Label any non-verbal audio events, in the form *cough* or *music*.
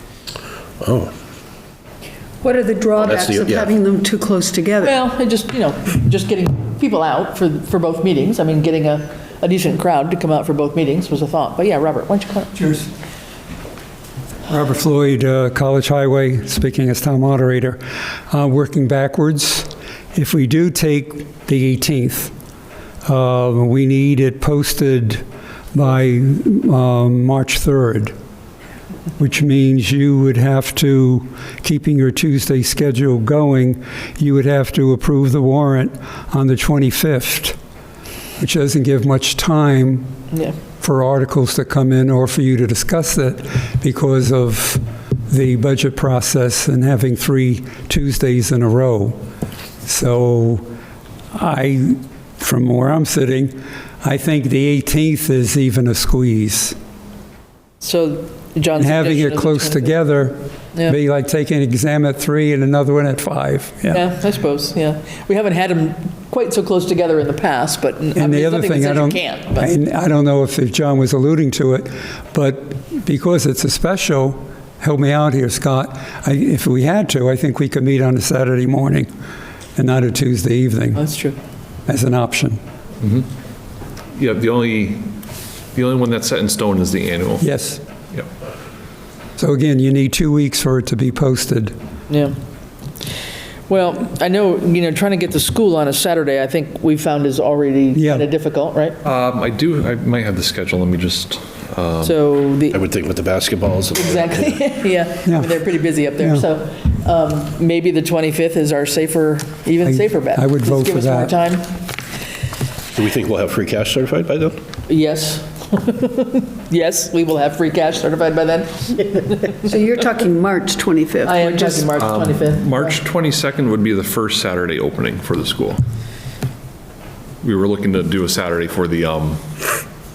Oh, What are the drawbacks the- of yeah. having them too close together? Well, it just, you know, just getting people out for, for both meetings. I mean, getting a, a decent crowd to come out for both meetings was a thought. But yeah, Robert, why don't you come? Cheers. Robert Floyd, uh, College Highway, speaking as town moderator. Uh, Working backwards, if we do take the 18th, uh, we need it posted by um, March 3rd, which means you would have to, keeping your Tuesday schedule going, you would have to approve the warrant on the 25th, which doesn't give much time Yeah, for articles to come in or for you to discuss it because of the budget process and having three Tuesdays in a row. So I, from where I'm sitting, I think the 18th is even a squeeze. so John's. And having suggestion it is close the 25th. together, Yeah. be like taking an exam at three and another one at five. Yeah, I suppose, yeah. We haven't had them quite so close together in the past, but I mean, And the there's other nothing that thing, says I you don't, can't. but- and I don't know if if John was alluding to it, but because it's a special, help me out here, Scott, I- if we had to, I think we could meet on a Saturday morning and not a Tuesday evening That's true. as an option. Yeah, the only, the only one that's set in stone is the annual. Yes. Yep. So again, you need two weeks for it to be posted. Yeah. Well, I know, you know, trying to get to school on a Saturday, I think we found is already Yeah. kind of difficult, right? Um, I do, I might have the schedule, let me just, So the, I would think with the basketballs. exactly, *laughs* yeah, I Yeah. mean, they're pretty busy up there. Yeah. So um, maybe the 25th is our safer, I- even safer bet. I would Just vote for that. Give us more time. Do we think we'll have free cash certified by then? Yes. *laughs* Yes, we will have free cash certified by then. So you're talking March 25th. I am We're just- talking March 25th. um, March 22nd would be the first Saturday opening for the school. We were looking to do a Saturday for the um,